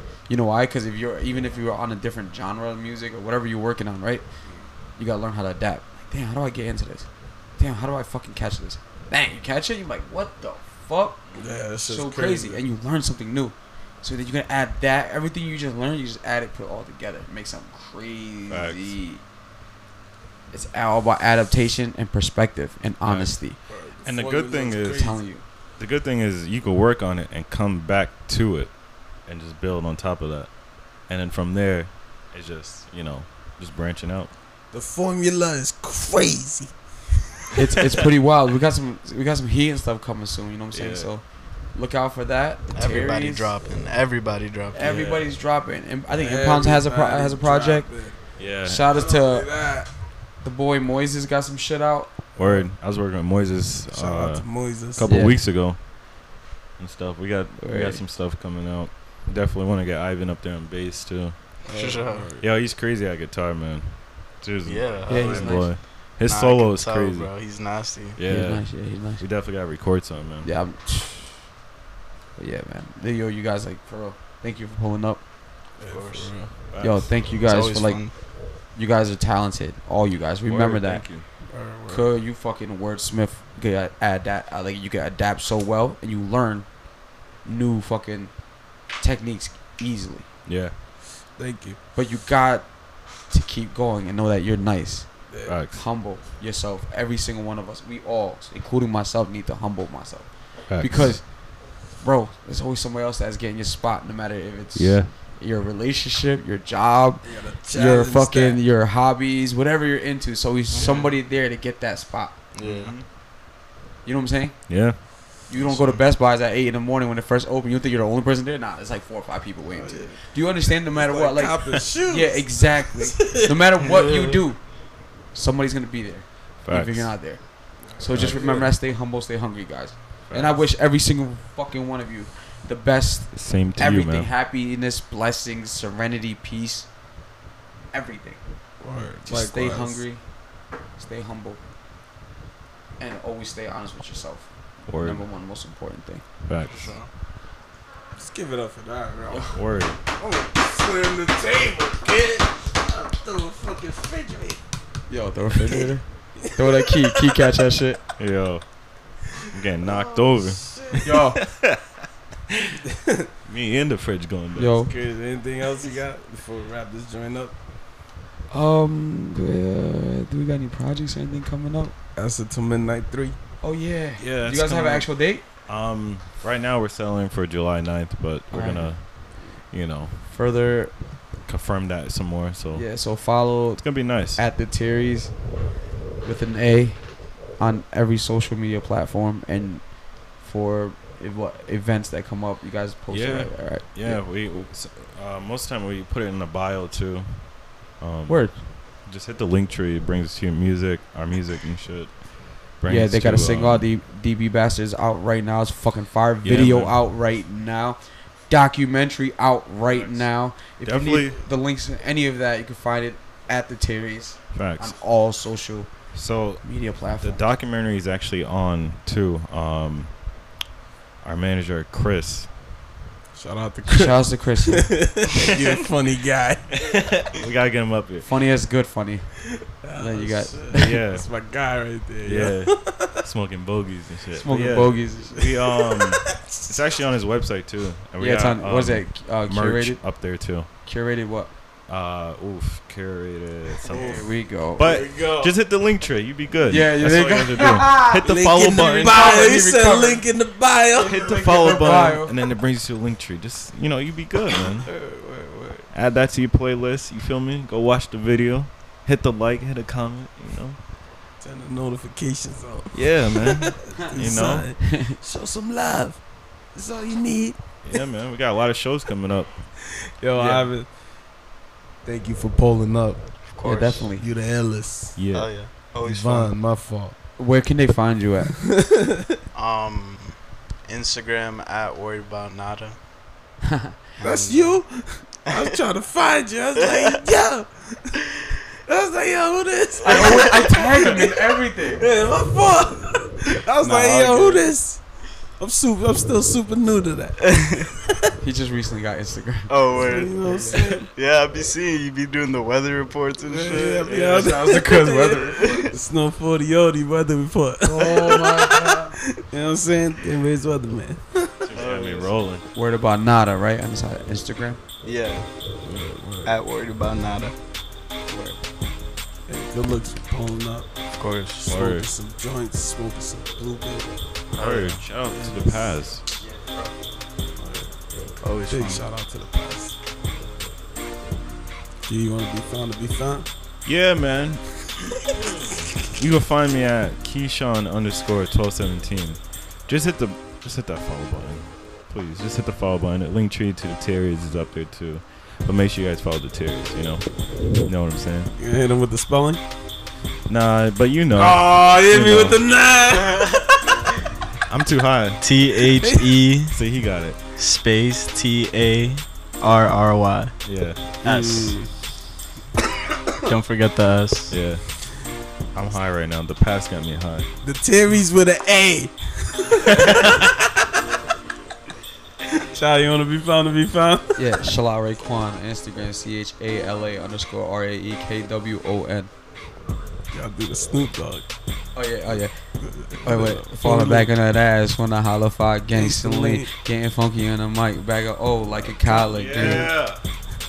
You know why? Because if you're even if you're on a different genre of music or whatever you're working on, right? You gotta learn how to adapt. Like, damn, how do I get into this? Damn, how do I fucking catch this? Bang, you catch it. You're like, what the fuck? Yeah, that's just so crazy. and you learn something new. So then you can add that everything you just learned, you just add it, put it all together, make something crazy. Facts. It's all about adaptation and perspective and honesty. And the good thing Formula's is- I'm crazy. telling you, The good thing is you can work on it and come back to it and just build on top of that. And then from there, it's just, you know, just branching out. the formula is crazy. it's it's pretty wild. We got some we got some heat and stuff coming soon. You know what I'm saying? Yeah. So look out for that. Everybody Terry's, dropping. Everybody dropping. Everybody's dropping, and I think Impounds has a pro- Everybody has a project. dropping. Yeah. Shout out Look at to that. the boy Moises got some shit out. Word. I was working with Moises Shout out uh, to Moises. a couple Yeah. weeks ago and stuff. We got we got Word. some stuff coming out. Definitely want to get Ivan up there on bass too. For sure. Yo, he's crazy at guitar, man. Seriously. Yeah. Yeah, I he's mean, nice. boy. His nah, I solo can is tell, crazy. Bro. He's nasty. Yeah. He's nice. Yeah, he's nice. We definitely gotta record something, man. Yeah. I'm, but yeah, man. Yo, you guys like for real. Thank you for pulling up. Of course. Facts. Yo, thank you It's guys always for like. fun. You guys are talented. All you guys. Remember Word, that. Thank you. Could you fucking wordsmith? You could ad- adapt. uh, Like you can adapt so well, and you learn new fucking techniques easily. Yeah. Thank you. But you got to keep going and know that you're nice. Facts. Humble yourself. Every single one of us. We all, including myself, need to humble myself Facts. because, bro, there's always somebody else that's getting your spot, no matter if it's Yeah. your relationship, your job, You gotta your challenge fucking that. your hobbies, whatever you're into. So he's somebody there to get that spot. Yeah. You know what I'm saying? Yeah. You don't go to Best Buys at eight in the morning when it first opened. You think you're the only person there? Nah, it's like four or five people Oh, waiting. to. Do you understand? No matter what, like cop and shoot. yeah, exactly. no matter what you do, somebody's gonna be there. Facts. If you're not there, so just Facts. remember that. Stay humble, stay hungry, guys. And I wish every single fucking one of you the best. Same to everything, you, man. happiness, blessings, serenity, peace, everything. Word. Just stay Likewise. hungry, stay humble, and always stay honest with yourself. Word. Number one, most important thing. For Facts. sure. Let's give it up for that, bro. Word. I'm gonna slam the table, kid. I threw a fucking refrigerator. Yo, throw a refrigerator. throw that key. Key catch that shit. Yo. I'm getting knocked over. Shit. Yo, Me and the fridge going down. yo. Crazy. Anything else you got before we wrap this joint up? Um, do we got any projects or anything coming up? Answer to midnight three. Oh yeah. Do Yeah. it's you guys have coming an up. actual date? Um, right now we're selling for July 9th, but we're Alright. gonna, you know, Further, confirm that some more. So yeah. So follow it's gonna be nice. at the Terry's with an A on every social media platform and for ev- what events that come up, you guys post Yeah. it right, right, right. yeah, we s- uh, most of the time we put it in the bio too. Um, Word. Just hit the link tree. It brings us to your music, our music and shit. yeah, Brings they got a to, single out. um, The DB Bastards out right now. It's fucking fire. Yeah, Video man. out right now. Documentary out right Facts. now. If you need Definitely. the links to any of that, you can find it at the Terry's on facts. all social So media the platforms. documentary is actually on too. Um, our manager Chris. Shout out to Shout Chris. out to Christian. You're a funny guy. We gotta get him up here. Funny as good funny. Then you got Yeah, That's my guy right there. yo. yeah. Smoking bogeys and shit. But smoking yeah. bogeys. and shit. We um, it's actually on his website too. And we yeah, it's got, on. what is um, it? Uh, merch curated. up there too. Curated what? Uh, oof, curated something. Here we go. But we go. just hit the link tree, you'd be good. Yeah, yeah, that's there all you have you to do. Hit the Link follow in the button. Bio. Recovery, He said recovery. link in the bio. Hit the Link in follow the bio. button, and then it brings you to the link tree. Just you know, you'd be good, man. Add that to your playlist. You feel me? Go watch the video. Hit the like. Hit a comment. You know. Turn the notifications on. Yeah, man. you know. Son, show some love. That's all you need. Yeah, man. We got a lot of shows coming up. Yo, Yeah. Ivan. Thank you for pulling up. Of yeah, course. definitely. You the illest. Yeah. Oh yeah. Always fun. Vaughn, my fault. Where can they find you at? Um, Instagram at worried about nada. That's Um, you. I was trying to find you. I was like, yo. I was like, yo, who this? I always I tag him in everything. Yeah, my fault. I was Nah, like, all yo, who good. this? I'm super. I'm still super new to that. He just recently got Instagram. You know Oh word. what I'm saying? Yeah, I be seeing you be doing the weather reports and Yeah, shit. yeah, yeah. Sounds like good weather. It's no 40 oldie weather report. you Oh my know what I'm saying? Anyways, weather man. I mean, rolling. god. Word about nada, right? On his Instagram. Yeah. At worried about nada. Hey, good looks pulling up. Of course. Smoking Word. some joints. Smoking some blueberry. Word. Shout out to the past. Always Big fun. shout out to the past. Do you want to be found to be found? Yeah, man. you can find me at Keyshawn underscore twelve seventeen. Just hit the just hit that follow button. Please, just hit the follow button. That link tree to the Terriers is up there too. But make sure you guys follow the Terriers, you know? You know what I'm saying? You gonna hit him with the spelling? Nah, but you know. Oh, you hit You me know. with the nine. I'm too high. T H E See, he got it. space T A R R Y. Yeah, S. Don't forget the S. yeah. I'm high right now. The past got me high. The Terry's with an A. Child, you want to be found to be found? Yeah, Shalare Kwan, Instagram, C H A L A underscore R A E K W O N. Y'all do the Snoop Dogg. Oh yeah, oh yeah. Wait, wait. Falling back on that ass when I holla five gangsterly. Getting funky on the mic. Back up, oh, like a collar. Yeah.